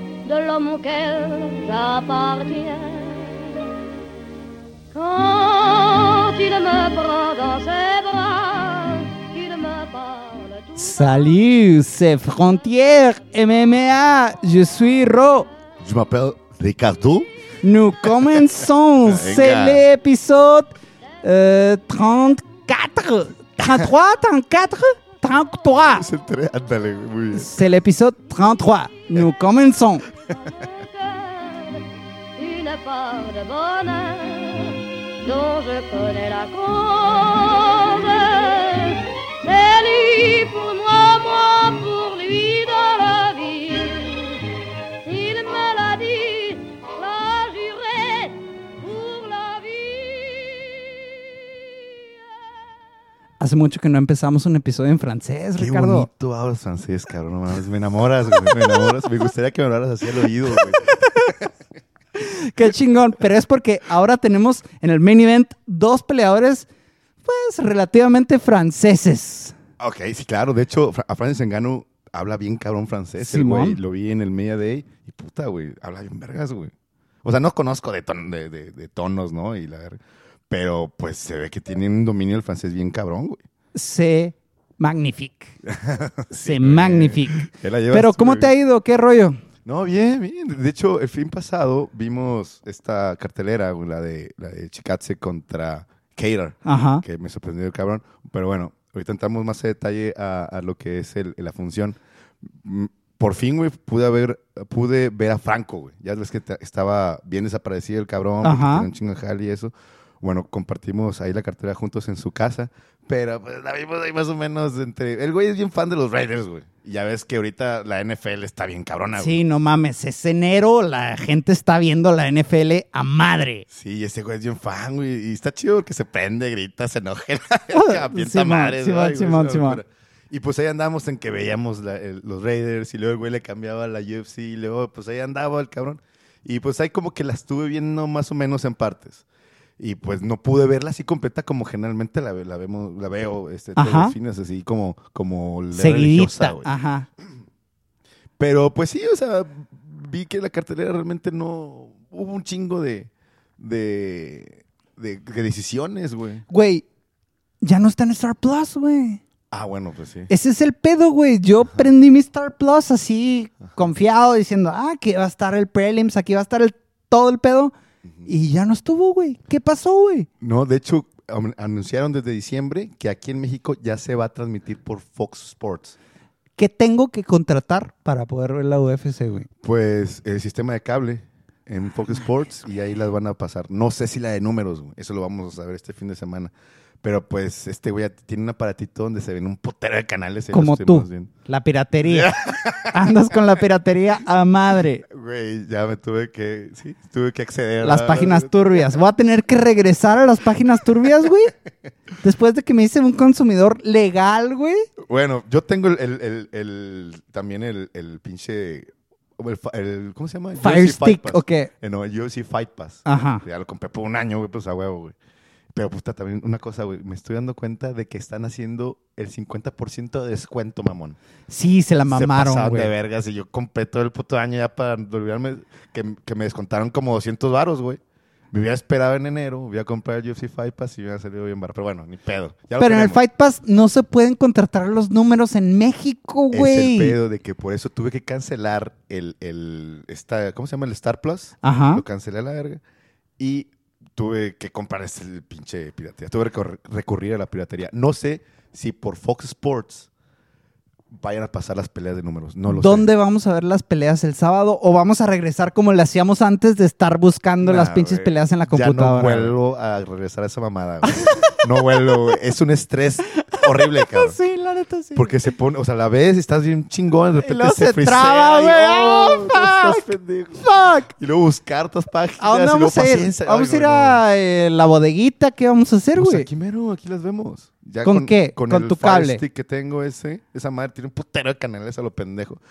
de l'homme auquel j'appartiens. Quand il me prend dans ses bras, qu'il me parle tout Salut, c'est Frontière MMA. Je suis Ro. Je m'appelle Ricardo. Nous commençons. C'est l'épisode euh, 34. 33, 34, 33. Es el tre- Ándale, güey, muy bien. C'est l'épisode 33. Nous commençons. une part de bonheur dont je connais la cause. C'est lui pour moi, moi Hace mucho que no empezamos un episodio en francés, Qué Ricardo. bonito hablas francés, cabrón. No mames, me enamoras, güey. Me enamoras. Me gustaría que me hablaras así al oído, güey. Qué chingón. Pero es porque ahora tenemos en el main event dos peleadores, pues relativamente franceses. Ok, sí, claro. De hecho, a Francis Engano habla bien cabrón francés, el Simón. güey. Lo vi en el Media Day. Y puta, güey, habla bien vergas, güey. O sea, no conozco de, ton- de, de- de tonos, ¿no? Y la verga. Pero pues se ve que tiene un dominio del francés bien cabrón, güey. C'est magnifique. C'est magnifique. Pero ¿cómo te ha ido? ¿Qué rollo? No, bien, bien. De hecho, el fin pasado vimos esta cartelera, la de, la de Chikatse contra Cater, Ajá. que me sorprendió el cabrón. Pero bueno, ahorita entramos más a detalle a, a lo que es el- la función. Mm, Por fin, güey, pude ver, pude ver a Franco, güey. Ya ves que ta- estaba bien desaparecido el cabrón, un chingo y eso. Bueno, compartimos ahí la cartera juntos en su casa, pero pues la vimos ahí más o menos entre... El güey es bien fan de los Raiders, güey. Y ya ves que ahorita la NFL está bien cabrona, güey. Sí, no mames, es enero, la gente está viendo la NFL a madre. Sí, ese güey es bien fan, güey. Y está chido porque se prende, grita, se enoja. Avienta Simón, madres, Simón, ay, güey, Simón. locura. Y pues ahí andábamos en que veíamos la- el- los Raiders y luego el güey le cambiaba a la UFC y luego pues ahí andaba el cabrón. Y pues ahí como que la estuve viendo más o menos en partes. Y pues no pude verla así completa como generalmente la, la vemos, la veo este, todos los fines, así como, como la religiosa, Seguidita. güey. Ajá. Pero pues sí, o sea, vi que la cartelera realmente no. Hubo un chingo de. de. de, de decisiones, güey. Güey, ya no está en Star Plus, güey. Ah, bueno, pues sí. Ese es el pedo, güey. Yo prendí mi Star Plus así, confiado, diciendo, ah, que va a estar el prelims, aquí va a estar el, todo el pedo. Y ya no estuvo, güey. ¿Qué pasó, güey? No, de hecho, anunciaron desde diciembre que aquí en México ya se va a transmitir por Fox Sports. ¿Qué tengo que contratar para poder ver la UFC, güey? Pues el sistema de cable en Fox Sports y ahí las van a pasar. No sé si la de números, güey. Eso lo vamos a ver este fin de semana. Pero pues este güey tiene un aparatito donde se ven un potero de canales. Como tú. viendo. La piratería. Andas con la piratería a madre. Güey, ya me tuve que, sí, tuve que acceder a Las la- páginas turbias. Voy a tener que regresar a las páginas turbias, güey. Después de que me hice un consumidor legal, güey. Bueno, yo tengo el, el- el- el- también el, el pinche, el, ¿cómo se llama? Fire UFC Fight Stick, Pass. ¿o qué? Eh, no, el UFC Fight Pass. Ajá. Ya lo compré por un año, güey, pues a huevo, güey. Pero puta, también una cosa, güey, me estoy dando cuenta de que están haciendo el 50% de descuento, mamón. Sí, se la mamaron, güey. de vergas y yo compré todo el puto año ya para olvidarme que, que me descontaron como 200 varos, güey. Me hubiera esperado en enero, hubiera comprado el UFC Fight Pass y me hubiera salido bien barato. Pero bueno, ni pedo. Ya Pero en el. Fight Pass no se pueden contratar los números en México, Es el güey. pedo de que por eso tuve que cancelar el, el esta, ¿cómo se llama? El Star Plus. Ajá. Lo cancelé a la verga. Y tuve que comprar este pinche piratería. Tuve que recurr- recurrir a la piratería. No sé si por Fox Sports vayan a pasar las peleas de números. No lo ¿Dónde vamos a ver las peleas el sábado? ¿O vamos a regresar como le hacíamos antes de estar buscando sé. las pinches peleas en la Ya no computadora? güey? vuelvo a regresar a esa mamada. güey. no vuelvo, güey. Es un estrés horrible, cabrón. Sí, la neta sí. Porque se pone, o sea, la ves, estás bien chingón, de repente luego se frisea traba, y, güey. oh, ¡Oh, estás fuck! ¡Fuck! Y luego buscar otras páginas. ¿A dónde y luego vamos a ir? paciencia. Vamos Ay, a ir no. a eh, la bodeguita. ¿Qué vamos a hacer, Pues güey? aquí mero, aquí las vemos. Ya ¿Con qué? Con, ¿Con el tu Fire cable? Stick que tengo ese. Esa madre tiene un putero de canales a lo pendejo.